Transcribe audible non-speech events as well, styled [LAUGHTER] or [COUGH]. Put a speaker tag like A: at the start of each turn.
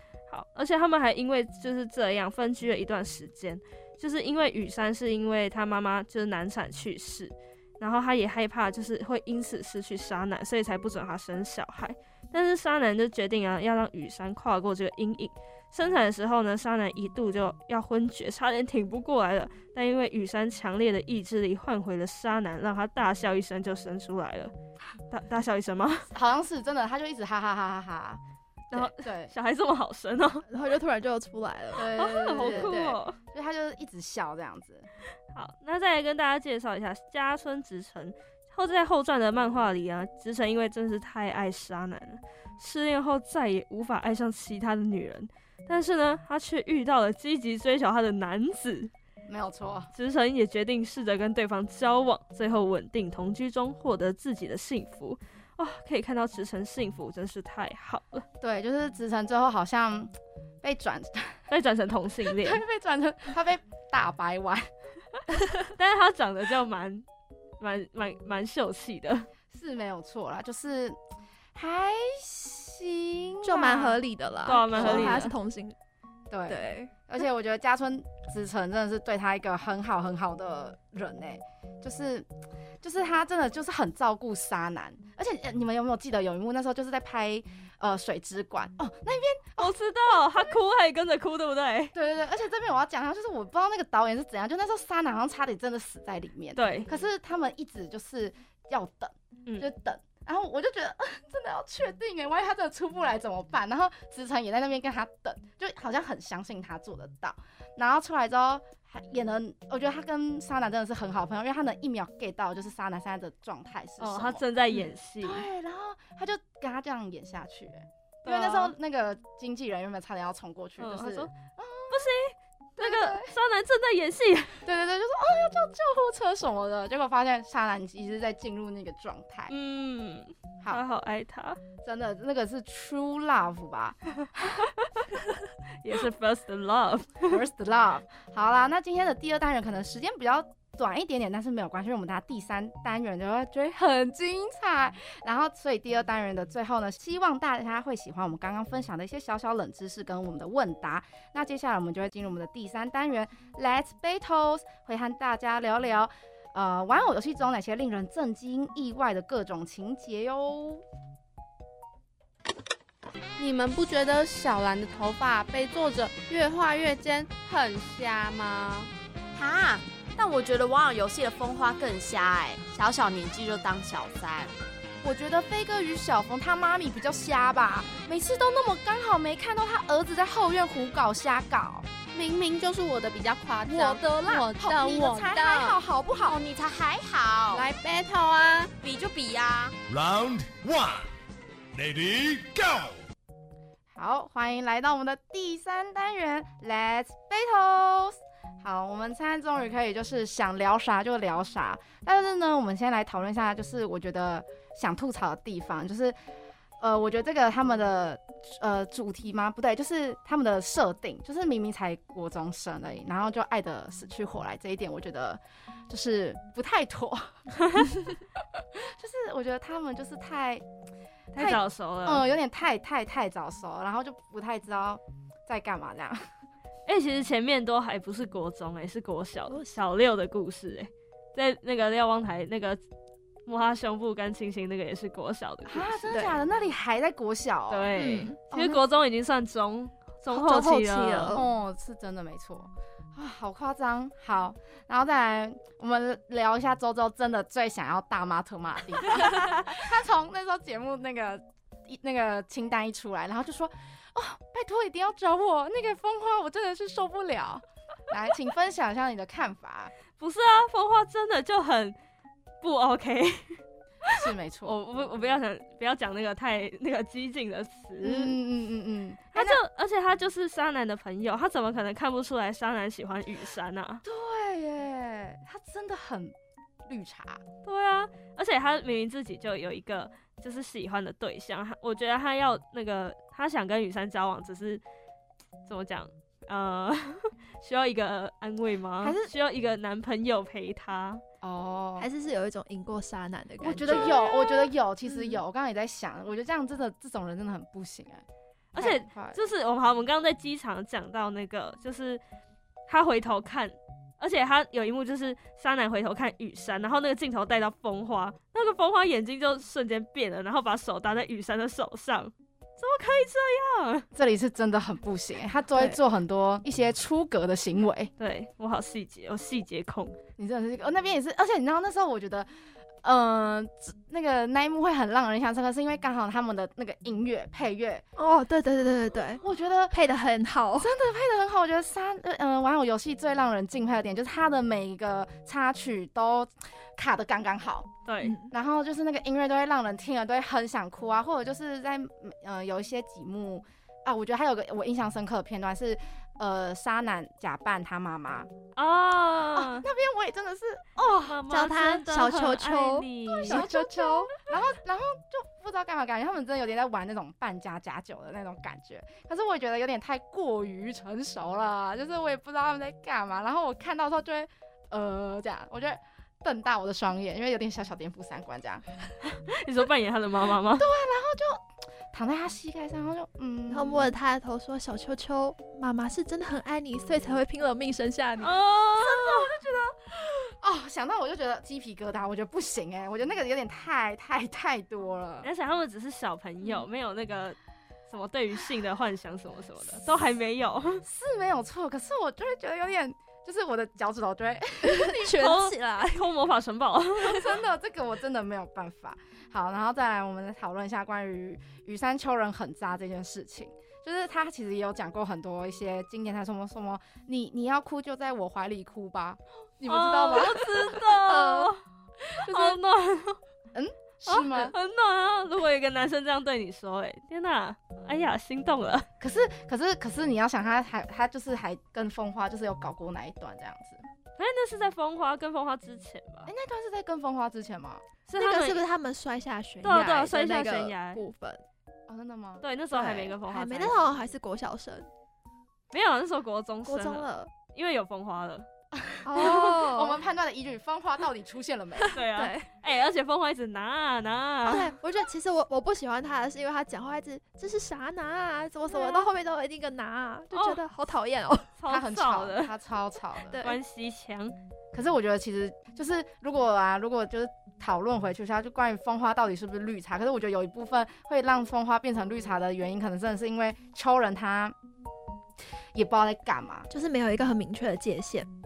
A: 好，而且他们还因为就是这样分居了一段时间，就是因为羽山是因为他妈妈就是难产去世，然后他也害怕就是会因此失去沙男，所以才不准他生小孩。但是沙男就决定啊，要让羽山跨过这个阴影。生产的时候呢，沙男一度就要昏厥，差点挺不过来了。但因为羽山强烈的意志力换回了沙男，让他大笑一声就生出来了。大大笑一声吗？ [LAUGHS]
B: 好像是真的，他就一直哈哈哈哈哈。 [LAUGHS]
A: 然后
B: 对
A: 小孩这么好生哦、
C: 然后就突然就出来了。
B: 对，
A: 啊
B: 对对
A: 好
B: 对
A: 酷
B: 对
A: 哦、
B: 所以他就是一直笑这样子。
A: 好，那再来跟大家介绍一下加村直成。后在后传的漫画里啊，直成因为真是太爱沙男了，失恋后再也无法爱上其他的女人，但是呢，他却遇到了积极追求他的男子。
B: 没有错，
A: 直成也决定试着跟对方交往，最后稳定同居中获得自己的幸福。哇、可以看到直成幸福真是太好了，
B: 对，就是直成最后好像被转，
A: 被转成同性恋，
B: [LAUGHS] 被转成他被大白玩，
A: 但是他长得就蛮蛮蛮蛮秀气的，
B: [LAUGHS]
A: [LAUGHS]
B: 是没有错啦，就是还行啦，
C: 就蛮合理的啦，
A: 对啊蛮合理的
C: 说他是同性，
B: 对。
C: 对，
B: 而且我觉得加村直成真的是对他一个很好很好的人哎、就是就是他真的就是很照顾沙男，而且呃你们有没有记得有一幕那时候就是在拍呃水之馆哦，那边
A: 我知道，他哭他也跟着哭，对不对？
B: 对对对，而且这边我要讲一下，就是我不知道那个导演是怎样，就那时候沙男好像差点真的死在里面，
A: 对，
B: 可是他们一直就是要等，
A: 嗯
B: 就等。然后我就觉得， [LAUGHS] 呃真的要确定哎，万一他真的出不来怎么办？然后直成也在那边跟他等，就好像很相信他做得到。然后出来之后，还也能，我觉得他跟沙男真的是很好朋友，因为他能一秒 get 到就是沙男现在的状态是什么。嗯
A: 哦，他正在演戏，啊
B: 对，然后他就跟他这样演下去哎，因
A: 对
B: 为
A: 啊
B: 那时候那个经纪人原本差点要冲过去，
A: 嗯
B: 就
A: 他
B: 是
A: 说
B: 对
A: 那
B: 对
A: 个沙男正在
B: [LAUGHS]
A: 演戏，
B: 对对对，就说哦要叫救护车什么的，结果发现沙男其实在进入那个状态。
A: 嗯，
B: 好，
A: 他好爱他，
B: 真的，那个是 true love 吧
A: 也是 first
B: [LAUGHS]
A: love，
B: ，first love。好啦，那今天的第二单元可能时间比较短一点点，但是没有关系，因为我们大家第三单元的话觉得很精彩。然后，所以第二单元的最后呢，希望大家会喜欢我们刚刚分享的一些小小冷知识跟我们的问答。那接下来我们就会进入我们的第三单元 Let's Battles，会和大家聊聊。呃，玩偶游戏中哪些令人震惊、意外的各种情节哟？
D: 你们不觉得小兰的头发被作者越画越尖很瞎吗？
E: 哈，但我觉得玩偶游戏的风花更瞎哎、小小年纪就当小三，
B: 我觉得飞哥与小冯他妈咪比较瞎吧，每次都那么刚好没看到他儿子在后院胡搞瞎搞。
D: 明明就是我的比较夸张，
B: 我的啦，
D: 我
B: 好
D: 的，
B: 你的
D: 我
B: 才还好，
D: 的，
B: 好不好？
E: 哦，你才还好，
D: 来 battle 啊！
E: 比就比呀、
F: Round one, lady go.
B: 好，欢迎来到我们的第三单元，Let's Battles。好，我们现在终于可以就是想聊啥就聊啥，但是呢，我们先来讨论一下，就是我觉得想吐槽的地方，就是呃，我觉得这个他们的呃主题吗？不对，就是他们的设定，就是明明才国中生而已，然后就爱得死去活来，这一点我觉得就是不太妥， [LAUGHS] 就是我觉得他们就是太
A: 太早熟了。
B: 嗯，有点太太太早熟，然后就不太知道在干嘛这样。
A: 哎，其实前面都还不是国中，哎，是国小的小六的故事，哎，在那个瞭望台那个摸他胸部跟亲亲那个也是国小的
B: [LAUGHS]
A: 故
B: 啊，
A: 事，
B: 真的假的？那里还在国小、哦？，
A: 对，
C: 嗯，
A: 其实
B: 那
A: 国中已经算中中
C: 中后期
A: 期了
C: 了，
B: 哦，是真的没错啊，好夸张。好，然后再来我们聊一下周周真的最想要大骂特骂的地 [LAUGHS] 方。他从那时候节目那个一那个清单一出来，然后就说：“哦，拜托一定要找我，那个风花我真的是受不了。” [LAUGHS] 来，请分享一下你的看法。
A: 不是啊，风花真的就很不 OK。
B: 是没错，
A: 我不我不要想不要讲那个太那个激进的词，
B: 嗯嗯嗯嗯，
A: 他就而且他就是沙男的朋友，他怎么可能看不出来沙男喜欢雨山
B: [LAUGHS]
A: 啊？
B: 对耶，他真的很绿茶。
A: 对啊，而且他明明自己就有一个就是喜欢的对象，他我觉得他要那个他想跟雨山交往，只是怎么讲？呃， [LAUGHS] 需要一个安慰吗？
B: 还是
A: 需要一个男朋友陪他？
B: 哦
C: 还是是有一种赢过渣男的感
B: 我觉得嗯有，我觉得有，其实有。我刚刚也在想，我觉得这样真的这种人真的很不行哎、
A: 而且
B: 太坏了
A: 就是我们好，我们刚刚在机场讲到那个，就是他回头看，而且他有一幕就是沙男回头看雨山，然后那个镜头带到风花，那个风花眼睛就瞬间变了，然后把手搭在雨山的手上，怎么可以这样？
B: 这里是真的很不行欸、他都会
C: 对
B: 做很多一些出格的行为。
A: 对我好细节，我细节控，
B: 你真的是，哦、那边也是，而且你知道那时候我觉得，嗯、这那个那一幕会很让人印象深刻，是因为刚好他们的那个音乐配乐，
C: 哦，对对对对对对，
B: 我觉得
C: 配的很好，
B: 配的很好。我觉得三嗯、玩偶游戏最让人敬佩的点就是它的每一个插曲都卡的刚刚好。
A: 对，
C: 嗯
B: 然后就是那个音乐都会让人听了都会很想哭啊，或者就是在呃有一些几幕啊，我觉得还有个我印象深刻的片段是，呃，沙男假扮他妈妈，因
A: 哦，那
B: 为我也真的是
A: 哦，妈妈
C: 叫他
A: 真的
C: 小
A: 很
C: 球哦
A: 爱
C: 球
A: 你
B: 小球球，然后然后就不知道干嘛，感觉他们真的有点在玩那种扮家家酒的那种感觉，可是我也觉得有点太过于成熟了，啊就是我也不知道他们在干嘛，然后我看到之后就会呃这样，我就会瞪大我的双眼，因为有点小小颠覆三观这样，
A: 你说扮演他的妈妈吗？
B: 躺在他膝盖上，然后就嗯，
C: 然后摸了他的头说：“小秋秋，妈妈是真的很爱你，所以才会拼了命生下你。
A: 哦， [LAUGHS]
B: 哦，想到我就觉得鸡皮疙瘩，我觉得不行哎、我觉得那个有点太太太多了。
A: 而且他们只是小朋友，
C: 嗯
A: 没有那个什么对于性的幻想什么什么的，都还没有。
B: 是没有错，可是我就会觉得有点，就是我的脚趾头就会， [LAUGHS]
C: 卷起来，
A: 偷魔法城堡，
B: 真的这个我真的没有办法。好，然后再来我们来讨论一下关于羽山秋人很渣这件事情。就是他其实也有讲过很多一些经典，他说什么什么，你你要哭就在我怀里哭吧，你不知道吗？
A: 哦我知道，好暖，
B: 是吗？
A: [LAUGHS] 很暖啊！如果有一个男生这样对你说、哎，天哪、哎呀，心动了。
B: 可是可是可是你要想他还他就是还跟风花就是有搞过那一段这样子，
A: 哎，那是在风花跟风花之前吧
B: 哎、？那段是在跟风花之前吗？
A: 是
C: 那
A: 他
C: 个
A: 们
C: 是不是他们摔下悬
A: 对啊对啊
C: 崖
A: 摔
C: 的
A: 下
C: 那
A: 悬崖
C: 个部分？
B: 哦，真的吗？
A: 对，那时候还没跟风花
C: 还
A: 在
C: 没，
A: 一起，
C: 那时候还是国小生，
A: 没有，那时候国中生
C: 国中
A: 了，
C: 了。
A: 因为有风花了。
C: 哦
B: [LAUGHS] 我们判断的依据，风花到底出现了
A: [LAUGHS]
B: 没？
A: 对啊，
C: 对哦
A: 哎、而且风花一直拿啊拿啊，
C: 对，我觉得其实我我不喜欢他的是因为他讲话一直这是啥拿啊，怎么什么，到后面都有一定个拿啊，就觉得好讨厌哦。 [LAUGHS]
B: 他
A: 超
B: 很
A: 吵
B: 吵
A: 的，
B: 他超吵的。
C: 对
A: 关系强。
B: 可是我觉得其实就是如果啊，如果就是讨论回去，它就关于风花到底是不是绿茶。可是我觉得有一部分会让风花变成绿茶的原因，可能真的是因为秋人他也不知道在干嘛，
C: 就是没有一个很明确的界限。